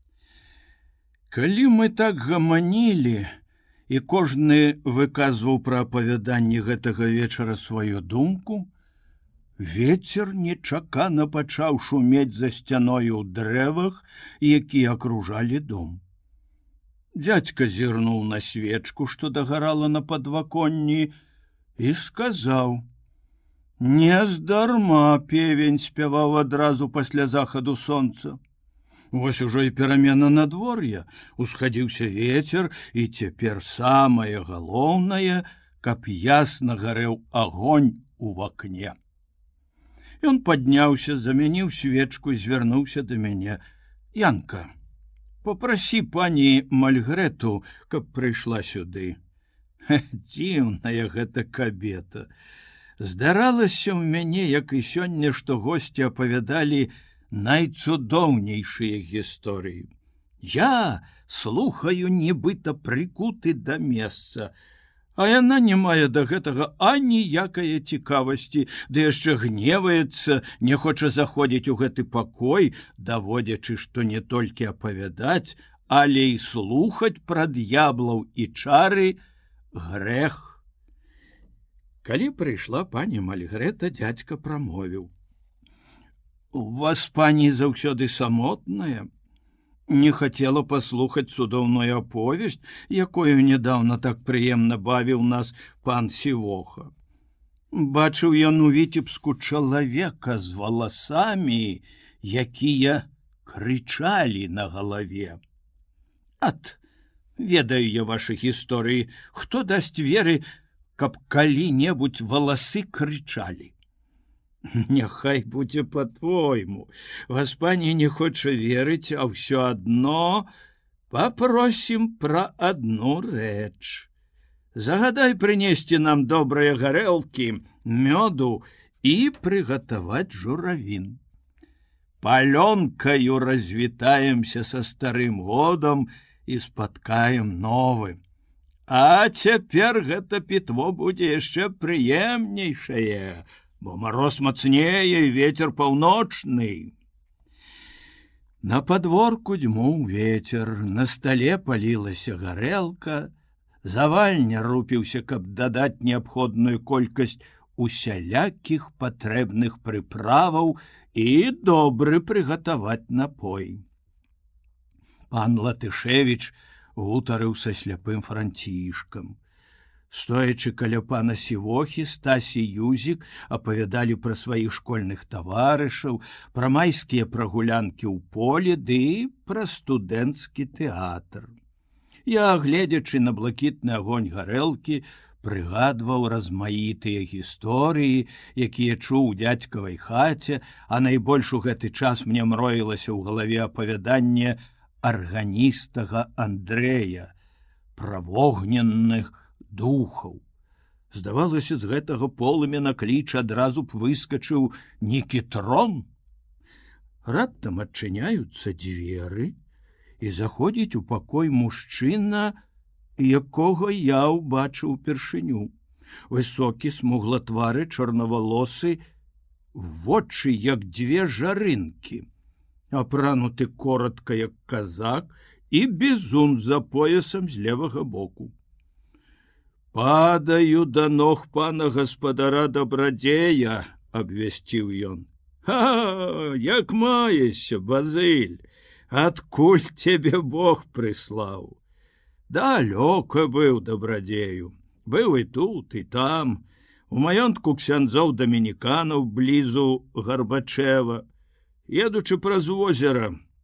Калі мы так гаманілі і кожны выказваў пра апавяданне гэтага вечара сваю думку ветер нечакана пачаў шумець за сцяною ў дрэвах якія акружалі дом. Дядька зірнуў на свечку што дагарала на падваконні і сказаў Нездарма певень спяваў адразу пасля захаду сонца. Вось ужо і перамена надвор'я усхадзіўся ветер і цяпер самае галоўнае, каб ясна гарэў агонь у вакне. Ён падняўся, замяніў свечку звярнуўся да мяне. Янка, попрасі пані Мальгрэту, каб прыйшла сюды. Дзіўная гэта кабета здаралася ў мяне як і сёння што госці апавядалі найцудоўнейшыя гісторыі. Я слухаю нібыта прыкуты да месца а яна не мае да гэтага аніякае цікавасці ды яшчэ гневаецца не хоча заходзіць у гэты пакой даводзячы што не толькі апавядаць але і слухаць пра д'яблаў і чары грэх калі прыйшла пані мальгрета дядька прамовіў. У вас пані заўсёды самотная. Не хацела паслухаць цудоўную аповесць якую нядаўна так прыемна бавіў нас пан сівоха. Бачыў ён у віцебску чалавека з валасамі якія крычалі на галаве. Ат ведаю я ваши гісторыі хто дасць веры каб калі-небудзь валасы крычалі. Няхай будзе по-твойму, Васпані не хоча верыць, а ўсё адно попросім пра адну рэч. Загадай прынесці нам добрыя гарэлкі, мёду і прыгатаваць журавін. Палёнкаю развітаемся са старым годам і спаткаем новым. А цяпер гэта пітво будзе яшчэ прыемнейшае, бо мароз мацнее ветер паўночны. На подворку дзьмуў ветер, на стале палілася гарэлка, завальня рупіўся, каб дадаць неабходную колькасць усялякіх патрэбных прыправаў і добры прыгатаваць напой. Пан Латышевич, гутарыў са сляпым францішкам. Стоячы каля пана сівохі стасі юзік апавядалі пра сваіх школьных таварышаў, пра майскія прагулянкі ў поле ды пра студэнцкі тэатр. Я, гледзячы на блакітны агонь гарэлкі, прыгадваў размаітыя гісторыі, якія чуў дядзькавай хаце, а найбольш у гэты час мне мроілася ў галаве апавяданне, арганістага Андрэя, правогненных духаў. Здавалася, з гэтага полымя кліч адразу б выскачыў некітрон. Раптам адчыняюцца дзверы і заходзіць у пакой мужчына, якога я ўбачыў упершыню. Высокі смугла твары чорнавалосы, вочы як дзве жарынкі апрануты коротко як казак і бізун за поясам з левага боку. Падаю да ног пана гаспадара добрадзея абвясціў ён. Як маешся базыль адкуль цябе бог прыслаў? Далёка быў добрадзею быў і тут і там у маёнтку ксяндзоў дамініканаў блізу гарбачева едучы праз возера